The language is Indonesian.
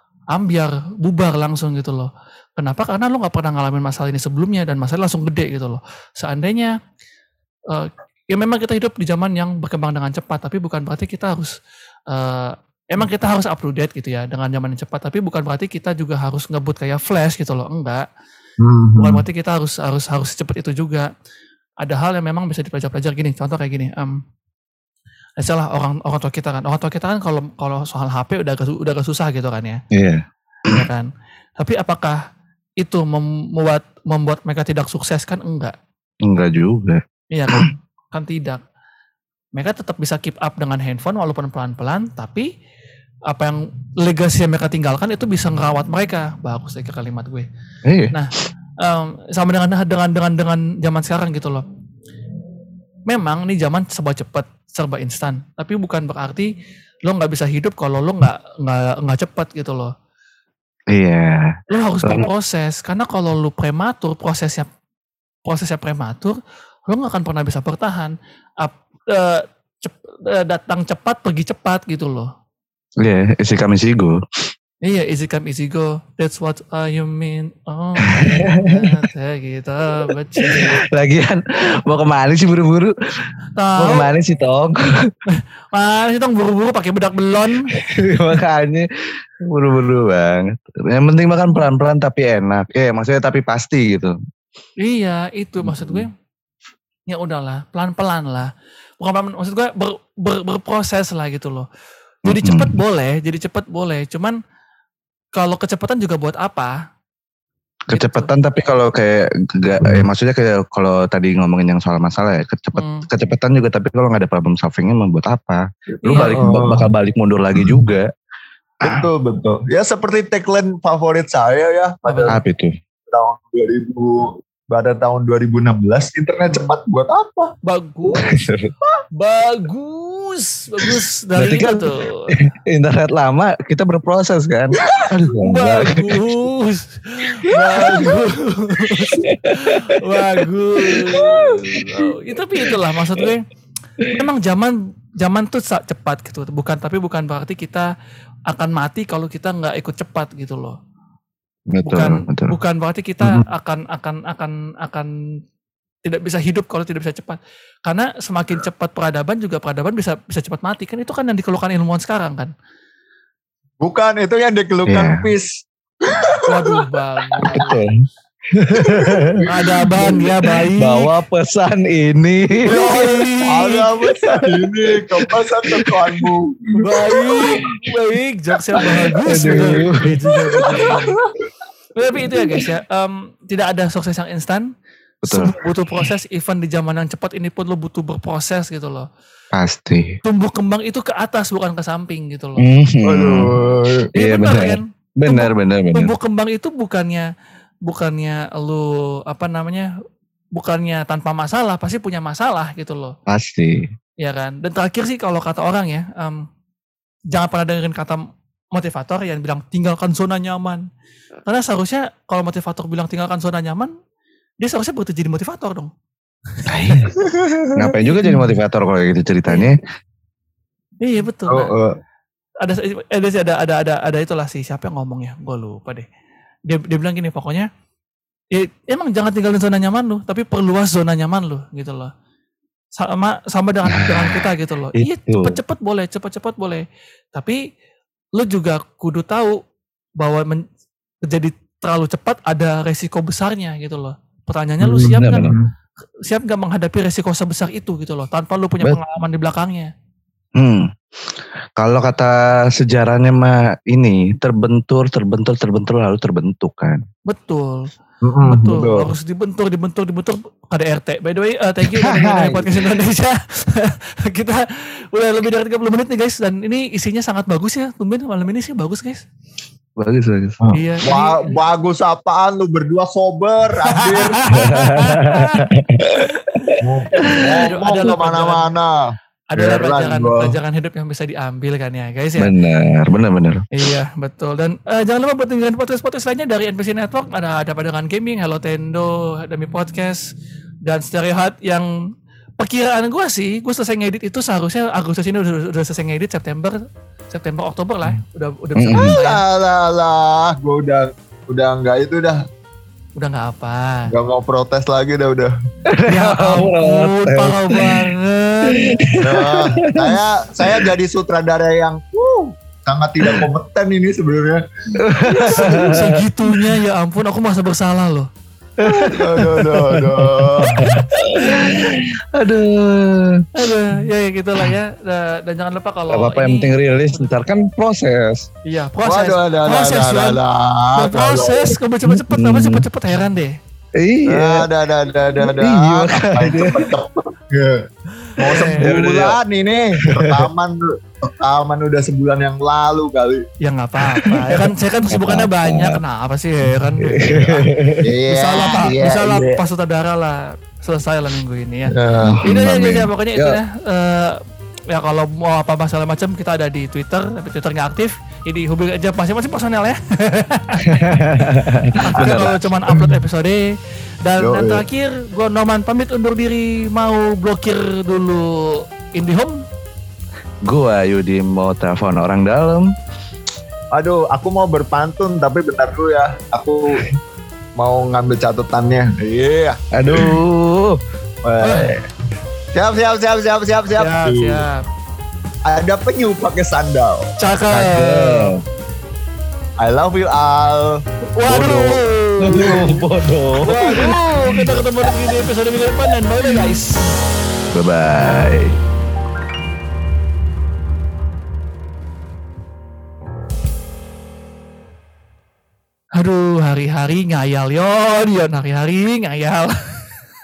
ambiar bubar langsung gitu loh kenapa? Karena lo nggak pernah ngalamin masalah ini sebelumnya dan masalah langsung gede gitu loh. Seandainya eh, ya memang kita hidup di zaman yang berkembang dengan cepat tapi bukan berarti kita harus eh, emang kita harus up to date gitu ya dengan zaman yang cepat tapi bukan berarti kita juga harus ngebut kayak flash gitu loh. Enggak. Hmm. bukan berarti kita harus harus harus secepat itu juga. Ada hal yang memang bisa dipelajari gini contoh kayak gini em salah orang orang tua kita kan. Orang tua kita kan kalau kalau soal HP udah agak, udah agak susah gitu kan ya. Iya. ya kan? Tapi apakah itu membuat membuat mereka tidak sukses kan enggak Enggak juga. iya kan kan tidak mereka tetap bisa keep up dengan handphone walaupun pelan-pelan tapi apa yang legasi yang mereka tinggalkan itu bisa ngerawat mereka bagus ya kalimat gue Iya. Em, sama dengan dengan dengan dengan zaman sekarang gitu loh. Memang nih zaman serba cepat, serba instan, tapi bukan berarti lo nggak bisa hidup kalau lo nggak nggak nggak cepat gitu loh. Iya. Lo harus berproses karena kalau lo prematur, prosesnya prosesnya prematur, lo nggak akan pernah bisa bertahan. Ap- eh, cep- eh, datang cepat, pergi cepat gitu loh. Iya. Isi kami sigo. Iya, easy come easy go. That's what I mean. Oh, gitu. Baca. Lagian mau ke mana sih buru-buru? Mau ke mana sih Tong? mana sih tong buru-buru pakai bedak belon. Makanya buru-buru banget. Yang penting makan pelan-pelan tapi enak. Eh maksudnya tapi pasti gitu. Iya, itu maksud gue. Ya udahlah, pelan-pelan lah. Bukan pelan maksud gue ber- ber- berproses lah gitu loh. Jadi cepet boleh, jadi cepet boleh. Cuman kalau kecepatan juga buat apa? Kecepatan tapi kalau kayak gak, eh, maksudnya kayak kalau tadi ngomongin yang soal masalah ya kecepet, Hmm. kecepatan juga tapi kalau nggak ada problem solvingnya membuat apa? Lu Iya. balik Oh. bakal balik mundur lagi juga. Betul betul. Ya seperti tagline favorit saya ya pada Apa itu? tahun 2000 pada tahun 2016 internet cepat buat apa? Bagus, bagus, bagus. Dari itu kan- tuh. Internet lama kita berproses kan. Aduh. Bagus, bagus, bagus. Oh, itu tapi itulah maksud gue. Memang zaman zaman tuh cepat gitu. Bukan tapi bukan berarti kita akan mati kalau kita nggak ikut cepat gitu loh. Betul, Bukan betul. bukan berarti kita akan akan akan akan tidak bisa hidup kalau tidak bisa cepat. Karena semakin cepat peradaban juga peradaban bisa bisa cepat mati kan itu kan yang dikeluhkan ilmuwan sekarang kan. Bukan itu yang dikeluhkan Iya. PIS. Waduh bagus. Betul. Peradaban ya baik. Bawa pesan ini. Ada apa ini kepasan tekanmu. baik baik jokesnya bagus tapi itu ya guys ya em, tidak ada sukses yang instan Betul. Semua butuh proses even di zaman yang cepat ini pun lo butuh berproses gitu loh Pasti. tumbuh kembang itu ke atas bukan ke samping gitu loh Mhm. Aduh. Iya, bener bener. kan Benar, benar, benar. tumbuh kembang itu bukannya bukannya lu apa namanya bukannya tanpa masalah pasti punya masalah gitu loh Pasti. ya kan dan terakhir sih kalau kata orang ya em, jangan pernah dengerin kata motivator yang bilang tinggalkan zona nyaman. Karena seharusnya kalau motivator bilang tinggalkan zona nyaman, dia seharusnya bekerja jadi motivator dong. Iya. Ngapain juga jadi motivator kalau gitu ceritanya? Iya betul. Oh, Nah, eh, ada ada ada ada ada ada itulah sih siapa yang ngomong ya gue lupa deh dia dia bilang gini pokoknya ya, emang jangan tinggalin zona nyaman lu tapi perluas zona nyaman lu gitu loh sama sama dengan dengan kita gitu loh iya Itu. cepet-cepet boleh cepet-cepet boleh tapi lu juga kudu tahu bahwa men- terjadi terlalu cepat ada resiko besarnya gitu loh. Pertanyaannya lu siap Benar, nggak? siap nggak menghadapi resiko sebesar itu gitu loh tanpa lu punya Bet- pengalaman di belakangnya Hmm. Kalau kata sejarahnya mah ini terbentur, terbentur, terbentur lalu terbentuk kan. betul mm-mm, Betul, betul. harus dibentur, dibentur, dibentur. KDRT. By the way, uh, thank you udah dengerin dari podcast Indonesia. Kita udah lebih dari 30 menit nih guys. Dan ini isinya sangat bagus ya. Tumben malam ini sih bagus guys. Bagus bagus. Iya. Ba- ini- bagus apaan lu berdua sober anjir. Ada- Ngomong adalah ke mana-mana. Adalah pelajaran, gua. pelajaran hidup yang bisa diambil kan ya guys ya. Benar, benar, benar. Iya betul dan eh, jangan lupa buat dengerin podcast-podcast lainnya dari NPC Network ada ada Padangan Gaming, Hello Tendo, Demi Podcast dan Stereo Hut yang perkiraan gue sih gue selesai ngedit itu seharusnya Agustus ini udah, udah selesai ngedit September September Oktober lah udah udah bisa Mm-mm. bisa ya. Lah lah lah, gue udah udah nggak itu dah, udah nggak apa nggak mau protes lagi dah udah. ya ampun parah banget Nah, saya saya jadi sutradara yang uh, sangat tidak kompeten ini sebenarnya. segitunya ya ampun aku masa bersalah loh Aduh, aduh, aduh. Aduh. Aduh, ya, ya gitu lah ya dan, jangan lupa kalau Gak apa-apa yang penting rilis, ntar kan proses. iya proses Waduh, ada, ada, proses ada, ada, Nah, ada. proses kamu cepet-cepet Hmm. apa cepet-cepet heran deh Iya. Ada, ada, ada, ada, ada. Iya, cepet-cepet? Ya. Mau Ya, sebulan ini rekaman rekaman udah sebulan yang lalu kali. ya nggak apa-apa ya kan saya kan kesibukannya banyak kenapa sih heran Iya. bisa lah pak iya, bisa lah iya. pas sutradara lah selesai lah minggu ini ya Nah, ya, Amin. ya, ya, pokoknya itu Ya. ya Eh, ya kalau mau apa masalah macam kita ada di Twitter tapi Twitter nggak aktif jadi hubungi aja masing-masing personel ya Aktifnya kalau cuman upload episode dan Yo, yang iya. terakhir gue Noman pamit undur diri mau blokir dulu IndiHome Gua Yudi mau telepon orang dalam. Aduh, aku mau berpantun tapi bentar dulu ya. Aku mau ngambil catatannya. Iya. Aduh. Weh. Siap, siap, siap, siap, siap, siap. siap siap Ada penyu pakai sandal. cakep. I love you all. waduh Aduh, bodoh. waduh kita ketemu lagi di episode minggu depan dan bye bye guys Bye bye. aduh hari-hari ngayal yon yon hari-hari ngayal